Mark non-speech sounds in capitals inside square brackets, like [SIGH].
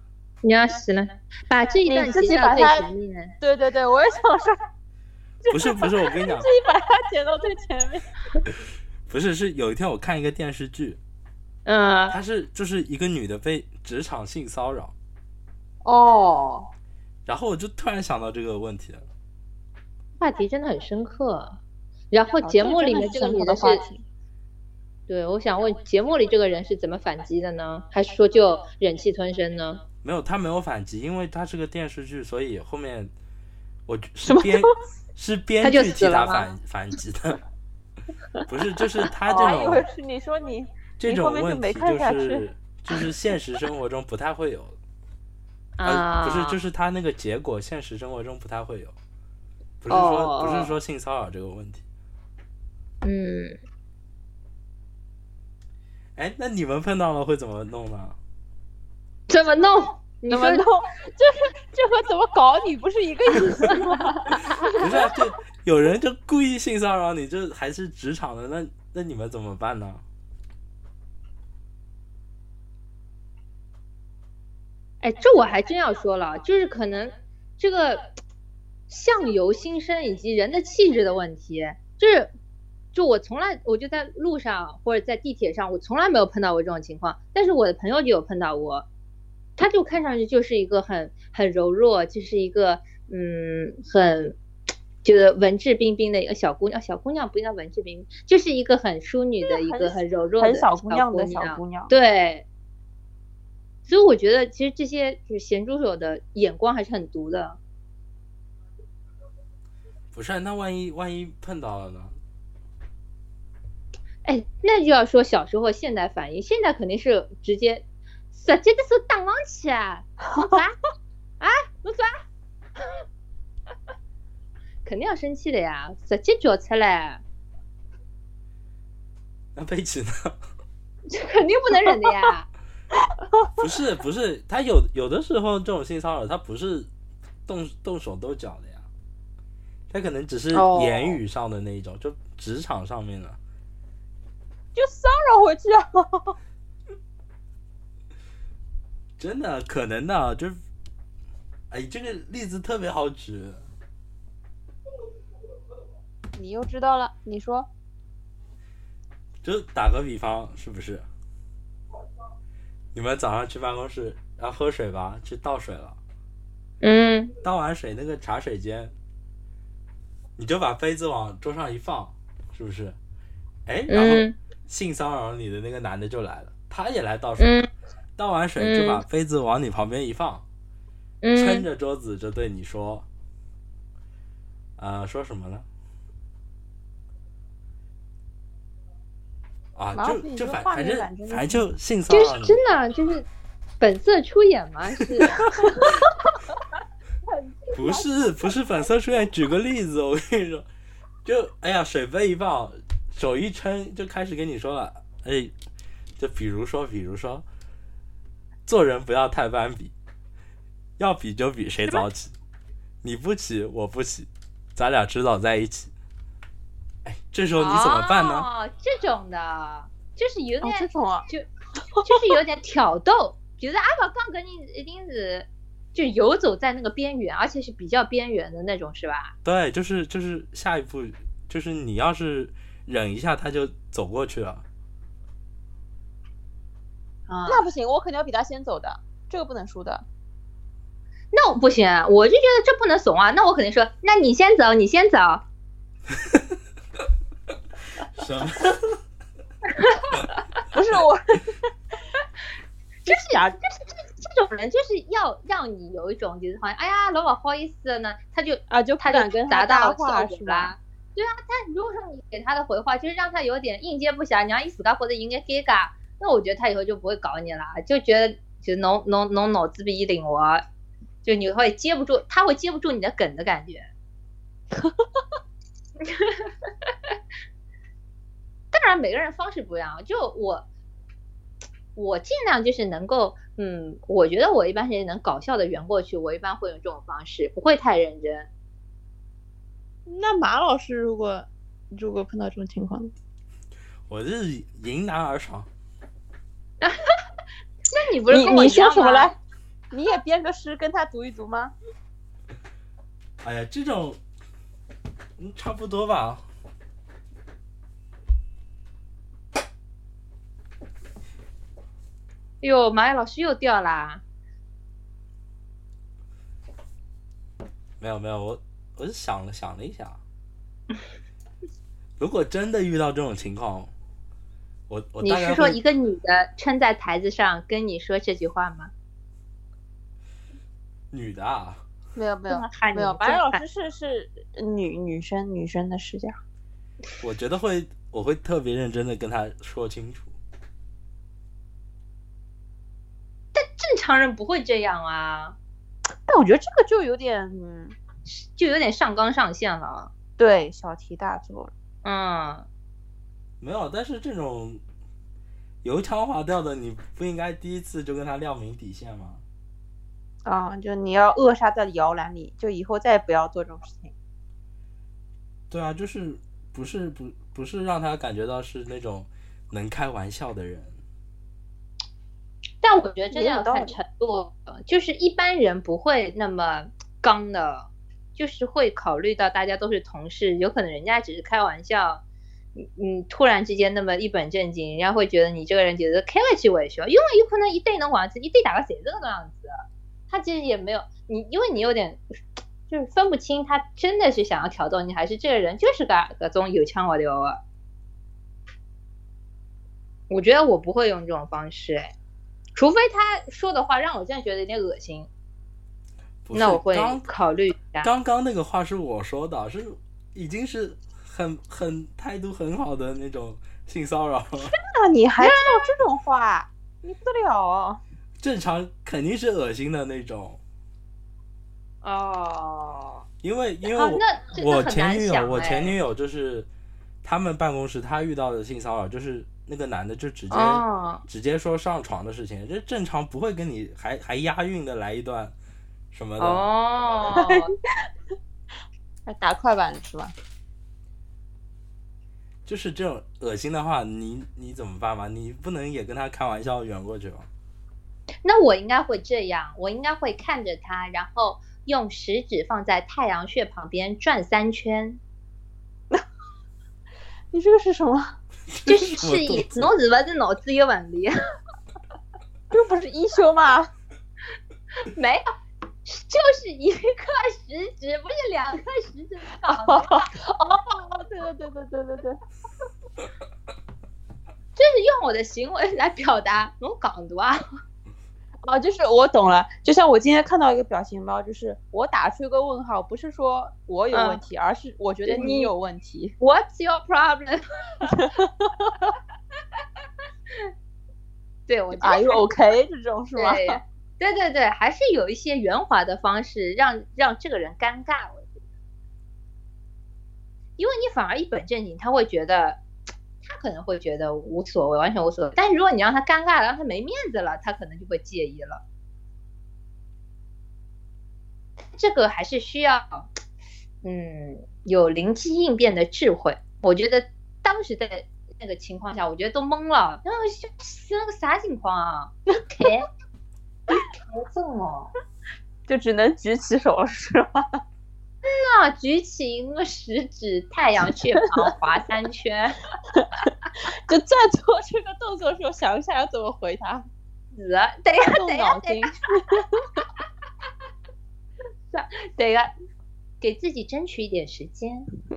你要死了，把这一段你自己截到把最它前面。对对对，我也想说，不是不是，我跟你自讲，己把它剪到最前面。不是是有一天我看一个电视剧，嗯，它是就是一个女的被职场性骚扰， [LAUGHS] 哦，然后我就突然想到这个问题了。话题真的很深刻。然后哦节这目真里的面是这个深刻女的的话是题，对，我想问节目里这个人是怎么反击的呢？还是说就忍气吞声呢？没有，他没有反击，因为他是个电视剧，所以后面我是什么编东是编他就剧死替他了吗 [LAUGHS] 反反击的，不是，就是他哦我还以这为种是你说你这你种后面就问没题看下就去 [LAUGHS] 是就是现实生活中不太会有，啊，呃，不是，就是他那个结果现实生活中不太会有，不是哦说哦不哦是说性骚扰这个问题。嗯，哎，那你们碰到了会怎么弄呢？怎么弄？你怎么 [LAUGHS] 说弄，这这和怎么搞你不是一个意 [LAUGHS] 思吗？不是、啊，就有人就故意性骚扰你，就还是职场的，那那你们怎么办呢？哎，这我还真要说了，啊就是可能这个相由心生以及人的气质的问题，就是就我从来我就在路上或者在地铁上，我从来没有碰到过这种情况，但是我的朋友就有碰到过，他就看上去就是一个很很柔弱，就是一个嗯很。就是文质彬彬的一个小姑娘，小姑娘不叫文质彬彬，就是一个很淑女的一很个很柔弱的很小姑姑娘的娘小姑 [LAUGHS] 娘，对，所以我觉得其实这些就是咸猪手的眼光还是很毒的。不是啊、那万一万一碰到了呢？哎，那就要说小时候现代反应，现在肯定是直接直接的手打上去啊，侬抓啊，侬抓， [LAUGHS] 肯定要生气的呀，直接叫出来，那被挤呢？这肯定不能忍的呀。 [LAUGHS] 不是不是，他有有的时候这种性骚扰，他不是动动手动脚的呀，他可能只是哦言语上的那一种，就职场上面的。就骚扰回去啊！真的可能的，就是，哎，这个例子特别好举。你又知道了，你说就打个比方，是不是？你们早上去办公室，然后喝水吧，去倒水了， [LAUGHS] 嗯，倒完水那个茶水间，你就把杯子往桌上一放，是不是？哎，然后嗯性骚扰你的那个男的就来了，他也来倒水，嗯倒完水就把杯子往你旁边一放，撑嗯，着桌子就对你说，啊、说什么呢？啊，麻烦就你就这反画反面正感真的反正就性骚就扰是你，真的啊就是本色出演嘛， [LAUGHS] 是不是不是反色出演。举个例子，我跟你说，就哎呀，水杯一放，手一撑，就开始跟你说了，哎，就比如说，比如说，做人不要太攀比，要比就比谁早起，你不起我不起，咱俩迟早在一起。哎，这时候你怎么办呢？哦，这种的，就是有哦点、这种啊，就就是有点挑逗，就是阿宝刚跟你一定是就游走在那个边缘，而且是比较边缘的那种，是吧？对，就是就是下一步，就是你要是忍一下，他就走过去了。啊， [LAUGHS] 那不行，我肯定要比他先走的，这个不能输的。那我不行啊，我就觉得这不能怂啊，那我肯定说，那你先走，你先走，什么？不是 [LAUGHS] 我，就是啊，就是这这种人就是要让你有一种就是好像哎呀老板好意思呢，他就啊，就不他敢就跟达他到搭效话果是吧？啦。对啊，但如果说你给他的回话就是让他有点应接不暇，你让伊自噶觉得应该尴尬，那我觉得他以后就不会搞你啦，就觉得就侬侬侬脑子比一灵活，就你会接不住，他会接不住你的梗的感觉。 [LAUGHS] 当然，每个人方式不一样，就我。我尽量就是能够，嗯，我觉得我一般是能搞笑的圆过去，我一般会用这种方式，不会太认真。那马老师如果如果碰到这种情况，我是迎难而上，那你不是你跟我你一说样什吗？么哎来？你也编个诗跟他读一读吗？哎呀，这种，嗯，差不多吧。哟，马伟老师又掉啦！没有没有，我我是想了想了一 [LAUGHS] 下，如果真的遇到这种情况，我我你大概是说会一个女的撑在台子上跟你说这句话吗？女的啊，没有没这么看没有，你白这老看师是是女女生女生的视角。我觉得会我会特别认真的跟她说清楚。正常人不会这样啊，但我觉得这个就有点嗯就有点上纲上线了。对小题大做了。嗯，没有，但是这种油腔滑调的，你不应该第一次就跟她亮明底线吗？啊，就你要扼杀在摇篮里，就以后再也不要做这种事情。对啊，就是不是不不是让她感觉到是那种能开玩笑的人。但我觉得这也有要道看理程度，就是一般人不会那么刚的，就是会考虑到大家都是同事，有可能人家只是开玩笑。你你突然之间那么一本正经，人家会觉得你这个人觉得开玩笑为笑，因为有可能一对能玩子，一对打个谁这个样子，啊他其实也没有你，因为你有点就是分不清他真的是想要挑逗你，还是这个人就是个个种有腔有调的。我觉得我不会用这种方式，哎，除非他说的话让我真的觉得有点恶心，不是那我会刚考虑一下。刚刚那个话是我说的，是已经是很很态度很好的那种性骚扰 [LAUGHS] 了，那你还知道这种话，你不得了哦！正常肯定是恶心的那种。哦，因为因为啊我、那这我这很前难女友，想我 [LAUGHS] 哎前女友就是他们办公室她遇到的性骚扰，就是那个男的就直接、哦，直接说上床的事情，这正常不会跟你还还押韵的来一段什么的。哦，还哎打快板是吧？就是这种恶心的话，你你怎么办吧？你不能也跟他开玩笑圆过去吧？那我应该会这样，我应该会看着他，然后用食指放在太阳穴旁边转 [LAUGHS] 三圈，你这个是什么？这就是 [LAUGHS] 什么示意动作侬是不是脑子有问题？这不是一休吗？ [LAUGHS] [LAUGHS] 没有，就是一个食指，不是两个食指放的。哦，对对对对对对对，就是用我的行为来表达 [LAUGHS] 侬港独啊。哦，就是我懂了。就像我今天看到一个表情包，就是我打出一个问号，不是说我有问题，而是我觉得嗯你你有问题。 What's your problem？对，我觉得 Are you OK？这种是吗？对 [LAUGHS] 对对对，还是有一些圆滑的方式让让这个人尴尬，我觉得，因为你反而一本正经，他会觉得。他可能会觉得无所谓，完全无所谓。但是如果你让他尴尬了，让他没面子了，他可能就会介意了。这个还是需要，嗯，有灵机应变的智慧。我觉得当时在那个情况下，我觉得都懵了，那个那个啥情况啊？开头重哦，就只能举起手了是吗？那举起一个食指，太阳穴旁划三圈，就在做这个动作的时候，想一下要怎么回他，子，等一下，等动一下脑，筋。等一下，给自己争取一点时间。